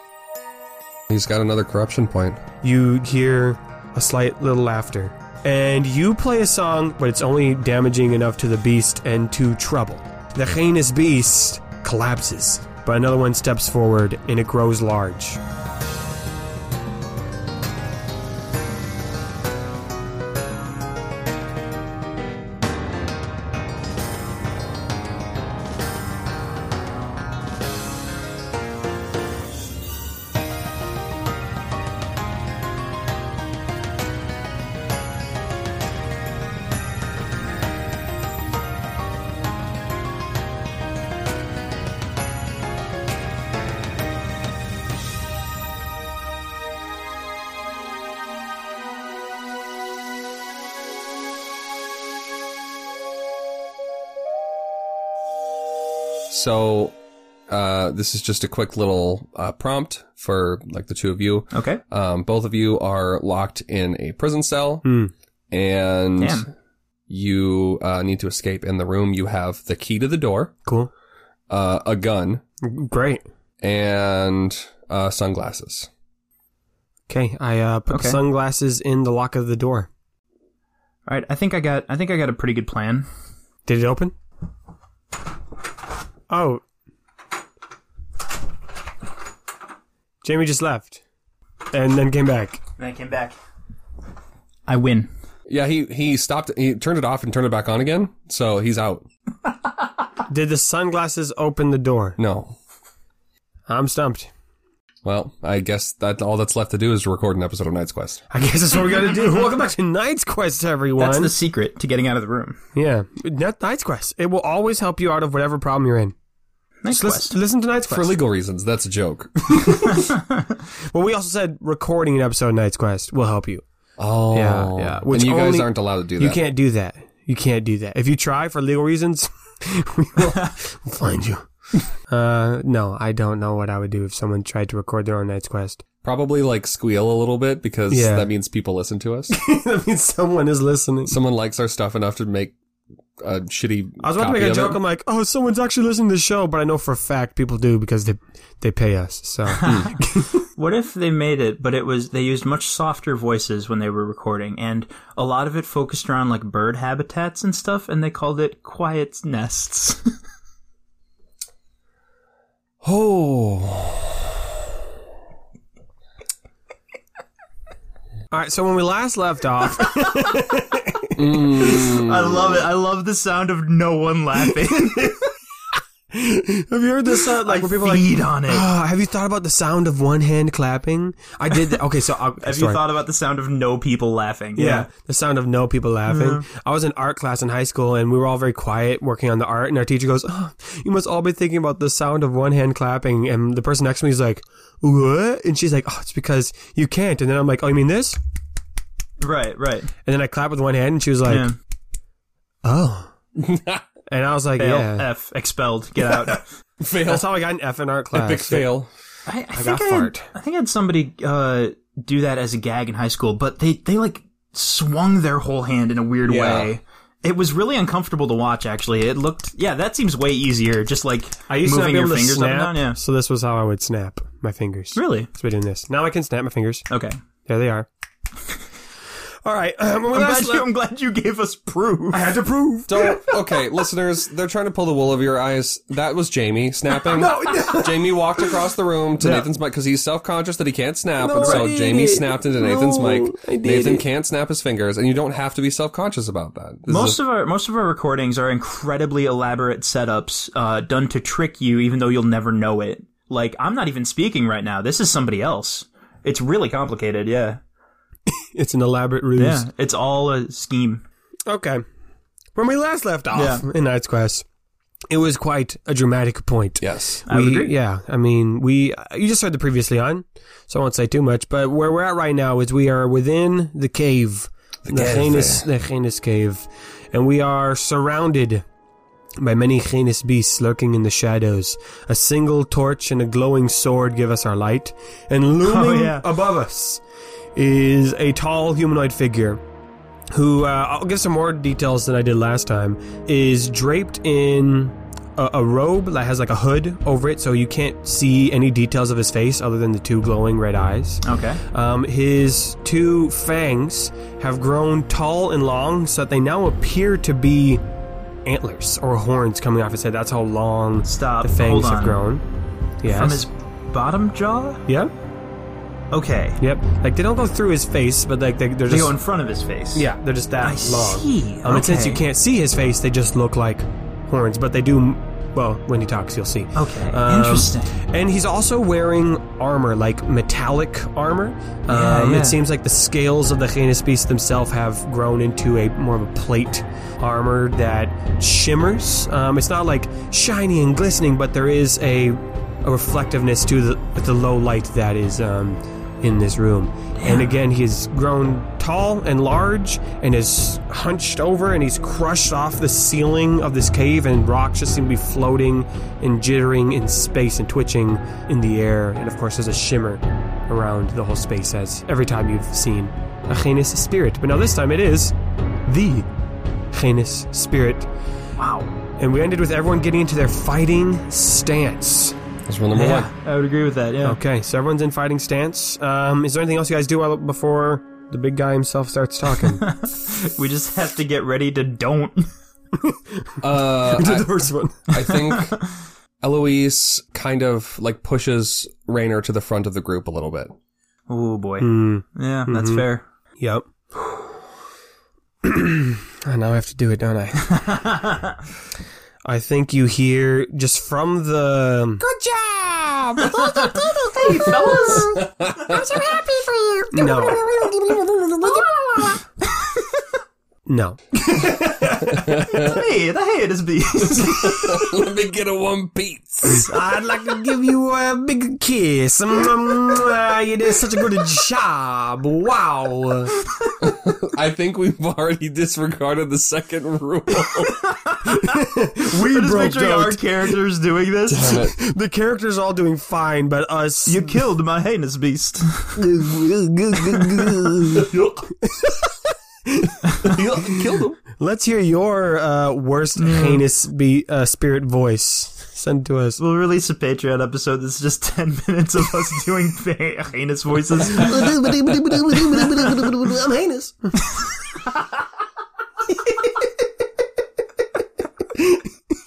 He's got another corruption point. You hear a slight little laughter. And you play a song, but it's only damaging enough to the beast and to trouble. The heinous beast collapses, but another one steps forward and it grows large. So, uh, this is just a quick little uh, prompt for like the two of you. Okay. Um, both of you are locked in a prison cell, Hmm. and Damn. you uh, need to escape. In the room, you have the key to the door, Cool. uh, a gun, Great. and uh, sunglasses. Okay, I uh, put the Okay. sunglasses in the lock of the door. All right. I think I got. I think I got a pretty good plan. Did it open? Oh. Jamie just left and then came back. Then I came back. I win. Yeah, he he stopped. He turned it off and turned it back on again. So he's out. Did the sunglasses open the door? No. I'm stumped. Well, I guess that all that's left to do is record an episode of Night's Quest. I guess that's what we gotta do. Welcome back to Knight's Quest, everyone. That's the secret to getting out of the room. yeah, Not Knight's Quest. It will always help you out of whatever problem you're in. Nice Just listen, quest. listen to Knight's Quest. For legal reasons, that's a joke. well, we also said recording an episode of Knight's Quest will help you. Oh, Yeah, yeah. Which Which and you guys only- aren't allowed to do that. You can't do that. You can't do that. If you try for legal reasons, we will find you. Uh, no, I don't know what I would do if someone tried to record their own Knight's Quest. Probably like squeal a little bit because Yeah. that means people listen to us. that means someone is listening. Someone likes our stuff enough to make a shitty. I was about to copy make a of joke. it. I'm like, oh, someone's actually listening to the show, but I know for a fact people do because they they pay us. So What if they made it, but it was they used much softer voices when they were recording, and a lot of it focused around like bird habitats and stuff, and they called it quiet nests. oh, all right. So when we last left off, I love it. I love the sound of no one laughing. have you heard this? Uh, like like where people are like, feed on it. Have "Ah, have you thought about the sound of one hand clapping? I did. That. Okay, so I'll, you story. thought about the sound of no people laughing? Yeah. the sound of no people laughing. I was in art class in high school, and we were all very quiet working on the art. And our teacher goes, oh, "You must all be thinking about the sound of one hand clapping." And the person next to me is like, "What?" And she's like, "Oh, it's because you can't." And then I'm like, "Oh, you mean this?" Right. Right. And then I clap with one hand, and she was like, yeah. "Oh." and I was like, Fail. "Yeah." F. Expelled. Get out. fail! That's how I got an F in art class. Epic fail. I, I, got think I, had, fart. I think I had somebody uh, do that as a gag in high school, but they, they like swung their whole hand in a weird Yeah. way. It was really uncomfortable to watch. Actually, it looked yeah. That seems way easier. Just like I used to moving not your be able fingers to snap, up and down. so this was how I would snap my fingers. Yeah, really. So we're doing this now. I can snap my fingers. Okay. There they are. all right. uh, when we I'm last glad, you, left- I'm glad you gave us proof. I had to prove. Don't. Okay, listeners, they're trying to pull the wool over your eyes. That was Jamie snapping. No, no. Jamie walked across the room to No. Nathan's mic because he's self-conscious that he can't snap, No, and so I did Jamie it. snapped into Nathan's No, mic. I did Nathan it. can't snap his fingers, and you don't have to be self-conscious about that. This is Most of our most of our recordings are incredibly elaborate setups uh, done to trick you, even though you'll never know it. Like I'm not even speaking right now. This is somebody else. It's really complicated. Yeah. It's an elaborate ruse. Yeah, it's all a scheme. Okay. When we last left off Yeah. in Knight's Quest, it was quite a dramatic point. a, yes. I would We- agree. Yeah, I mean, we you just heard the previously on, so I won't say too much. But where we're at right now is we are within the cave, the, cave. Janus, the Janus cave, and we are surrounded by many heinous beasts lurking in the shadows. A single torch and a glowing sword give us our light, and looming Oh, yeah. above us is a tall humanoid figure who, uh, I'll give some more details than I did last time, is draped in a, a robe that has like a hood over it, so you can't see any details of his face other than the two glowing red eyes. Okay. Um, his two fangs have grown tall and long, so that they now appear to be antlers or horns coming off his head. That's how long Stop. the fangs Hold on. have grown. Yes. From his bottom jaw? Yep. Okay. Yep. Like they don't go through his face, but like they, they're They just go in front of his face. yeah, they're just that I long. see. Um, and since you Okay. can't see his face, they just look like horns, but they do. Well, when he talks, you'll see. Okay. Um, Interesting. And he's also wearing armor, like metallic armor. Yeah, um, yeah. It seems like the scales of the heinous beast themselves have grown into a more of a plate armor that shimmers. Um, it's not like shiny and glistening, but there is a, a reflectiveness to the, the low light that is um, in this room. And again, he's grown tall and large and is hunched over and he's crushed off the ceiling of this cave and rocks just seem to be floating and jittering in space and twitching in the air. And of course, there's a shimmer around the whole space as every time you've seen a Janus spirit. But now this time it is the Janus spirit. Wow. And we ended with everyone getting into their fighting stance. That's rule number Yeah, one. I would agree with that. Yeah. Okay, so everyone's in fighting stance. Um, is there anything else you guys do while- before the big guy himself starts talking? We just have to get ready to don't. Uh, to I- the first one. I think Eloise kind of like pushes Rainer to the front of the group a little bit. Oh boy. Hmm. Yeah, that's Mm-hmm. fair. Yep. I now have to do it, don't I? I think you hear just from the. um, Good job! I'm so happy for you! No. no. Hey, the hiatus beast. Let me get a one piece. I'd like to give you a big kiss. Mm, uh, you did such a good job. Wow. I think we've already disregarded the second rule. We I'm just picturing our characters doing this. The characters are all doing fine, but us. You killed my heinous beast. Killed him. Let's hear your uh, worst heinous be- uh, spirit voice. Send it to us. We'll release a Patreon episode that's just 10 minutes of us doing fa- heinous voices. I'm heinous.